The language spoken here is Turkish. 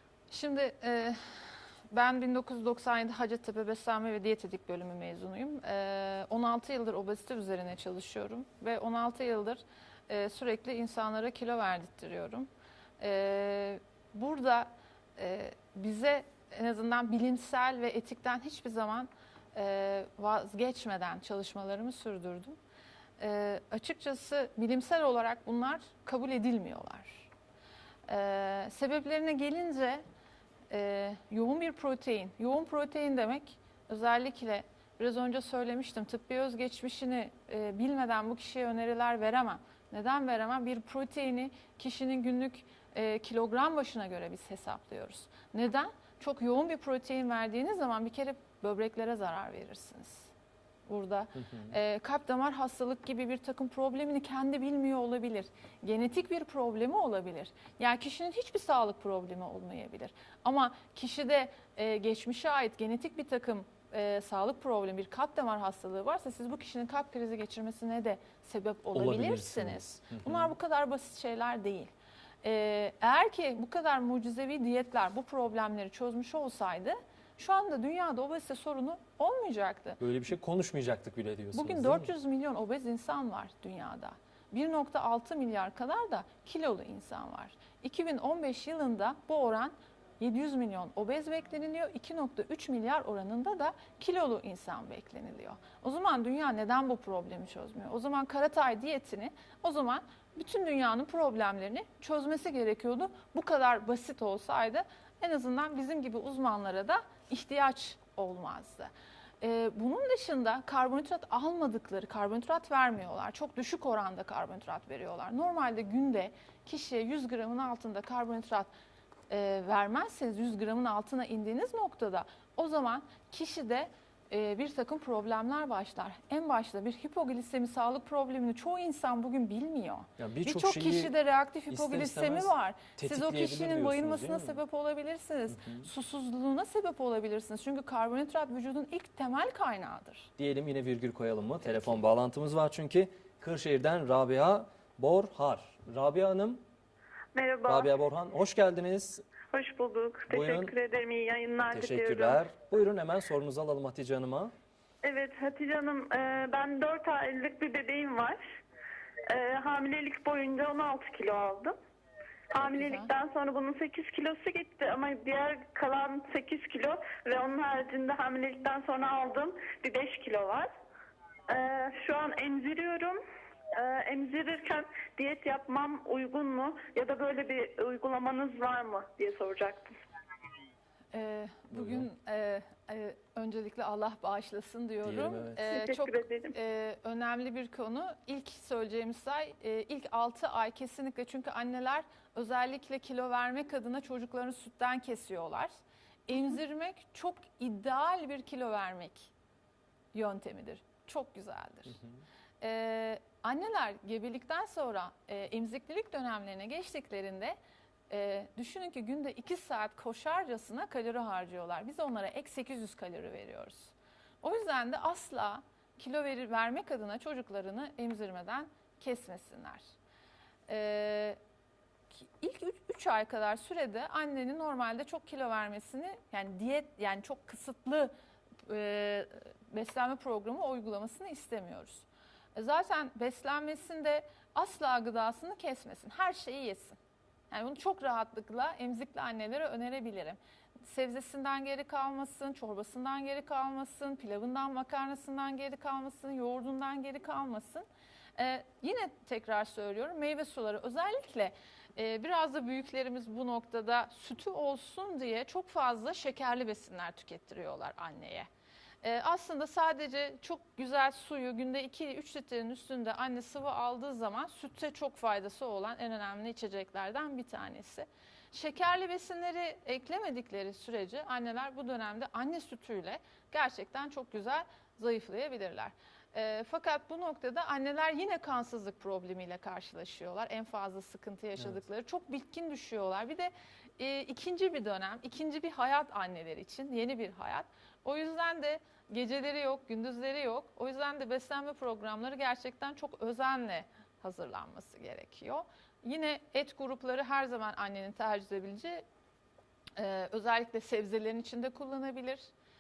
Şimdi e, ben 1997 Hacettepe Beslenme ve Diyetetik bölümü mezunuyum. E, 16 yıldır obezite üzerine çalışıyorum ve 16 yıldır e, sürekli insanlara kilo verdirtiyorum. E, burada e, bize en azından bilimsel ve etikten hiçbir zaman e, vazgeçmeden çalışmalarımı sürdürdüm. E, açıkçası bilimsel olarak bunlar kabul edilmiyorlar. E, sebeplerine gelince e, yoğun bir protein. Yoğun protein demek özellikle biraz önce söylemiştim tıbbi özgeçmişini e, bilmeden bu kişiye öneriler veremem. Neden veremem? Bir proteini kişinin günlük e, kilogram başına göre biz hesaplıyoruz. Neden? Çok yoğun bir protein verdiğiniz zaman bir kere böbreklere zarar verirsiniz. Burada e, kalp damar hastalık gibi bir takım problemini kendi bilmiyor olabilir. Genetik bir problemi olabilir. Yani kişinin hiçbir sağlık problemi olmayabilir. Ama kişide e, geçmişe ait genetik bir takım e, sağlık problemi, bir kalp damar hastalığı varsa siz bu kişinin kalp krizi geçirmesine de sebep olabilirsiniz. Olabilirsiniz. Hı hı. Bunlar bu kadar basit şeyler değil. E, eğer ki bu kadar mucizevi diyetler bu problemleri çözmüş olsaydı şu anda dünyada obezite sorunu olmayacaktı. Böyle bir şey konuşmayacaktık bile diyorsunuz Bugün değil mi? 400 milyon obez insan var dünyada. 1.6 milyar kadar da kilolu insan var. 2015 yılında bu oran 700 milyon obez bekleniliyor. 2.3 milyar oranında da kilolu insan bekleniliyor. O zaman dünya neden bu problemi çözmüyor? O zaman Karatay diyetini o zaman bütün dünyanın problemlerini çözmesi gerekiyordu. Bu kadar basit olsaydı en azından bizim gibi uzmanlara da ihtiyaç olmazdı. Ee, bunun dışında karbonhidrat almadıkları, karbonhidrat vermiyorlar. Çok düşük oranda karbonhidrat veriyorlar. Normalde günde kişiye 100 gramın altında karbonhidrat e, vermezseniz 100 gramın altına indiğiniz noktada o zaman kişide e, bir takım problemler başlar. En başta bir hipoglisemi sağlık problemini çoğu insan bugün bilmiyor. Birçok Birçok şeyi kişide reaktif hipoglisemi var. Siz o kişinin bayılmasına sebep olabilirsiniz. Susuzluğuna sebep olabilirsiniz. Çünkü karbonhidrat vücudun ilk temel kaynağıdır. Diyelim yine virgül koyalım mı? Telefon bağlantımız var çünkü. Kırşehir'den Rabia Borhar. Rabia Hanım, Merhaba, Rabia Borhan hoş geldiniz. hoş bulduk. Buyurun. Teşekkür ederim, iyi yayınlar Teşekkürler. diliyorum. Buyurun hemen sorunuzu alalım Hatice Hanım'a. Evet Hatice Hanım, e, ben 4 aylık bir bebeğim var. E, hamilelik boyunca 16 kilo aldım. Hamilelikten sonra bunun 8 kilosu gitti ama diğer kalan 8 kilo ve onun haricinde hamilelikten sonra aldığım bir 5 kilo var. E, şu an emziriyorum. E, emzirirken diyet yapmam uygun mu ya da böyle bir uygulamanız var mı diye soracaktım. Ee, bugün e, e, öncelikle Allah bağışlasın diyorum. Diyelim, evet. Ee, Teşekkür çok ederim. e, önemli bir konu. İlk söyleyeceğimiz say e, ilk 6 ay kesinlikle çünkü anneler özellikle kilo vermek adına çocuklarını sütten kesiyorlar. Emzirmek çok ideal bir kilo vermek yöntemidir. Çok güzeldir. Ee, anneler gebelikten sonra e, emziklilik dönemlerine geçtiklerinde e, düşünün ki günde 2 saat koşarcasına kalori harcıyorlar. Biz onlara ek 800 kalori veriyoruz. O yüzden de asla kilo verir, vermek adına çocuklarını emzirmeden kesmesinler. Ee, ilk 3 ay kadar sürede annenin normalde çok kilo vermesini yani diyet yani çok kısıtlı e, beslenme programı uygulamasını istemiyoruz. E, Zaten beslenmesinde asla gıdasını kesmesin. Her şeyi yesin. Yani bunu çok rahatlıkla emzikli annelere önerebilirim. Sebzesinden geri kalmasın, çorbasından geri kalmasın, pilavından, makarnasından geri kalmasın, yoğurdundan geri kalmasın. Ee, yine tekrar söylüyorum meyve suları özellikle e, biraz da büyüklerimiz bu noktada sütü olsun diye çok fazla şekerli besinler tükettiriyorlar anneye. Ee, aslında sadece çok güzel suyu günde 2-3 litrenin üstünde anne sıvı aldığı zaman sütte çok faydası olan en önemli içeceklerden bir tanesi. Şekerli besinleri eklemedikleri sürece anneler bu dönemde anne sütüyle gerçekten çok güzel zayıflayabilirler. E, fakat bu noktada anneler yine kansızlık problemiyle karşılaşıyorlar. En fazla sıkıntı yaşadıkları. Çok bitkin düşüyorlar. Bir de e, ikinci bir dönem, ikinci bir hayat anneler için. Yeni bir hayat. O yüzden de geceleri yok, gündüzleri yok. O yüzden de beslenme programları gerçekten çok özenle hazırlanması gerekiyor. Yine et grupları her zaman annenin tercih edebileceği e, özellikle sebzelerin içinde kullanabilir.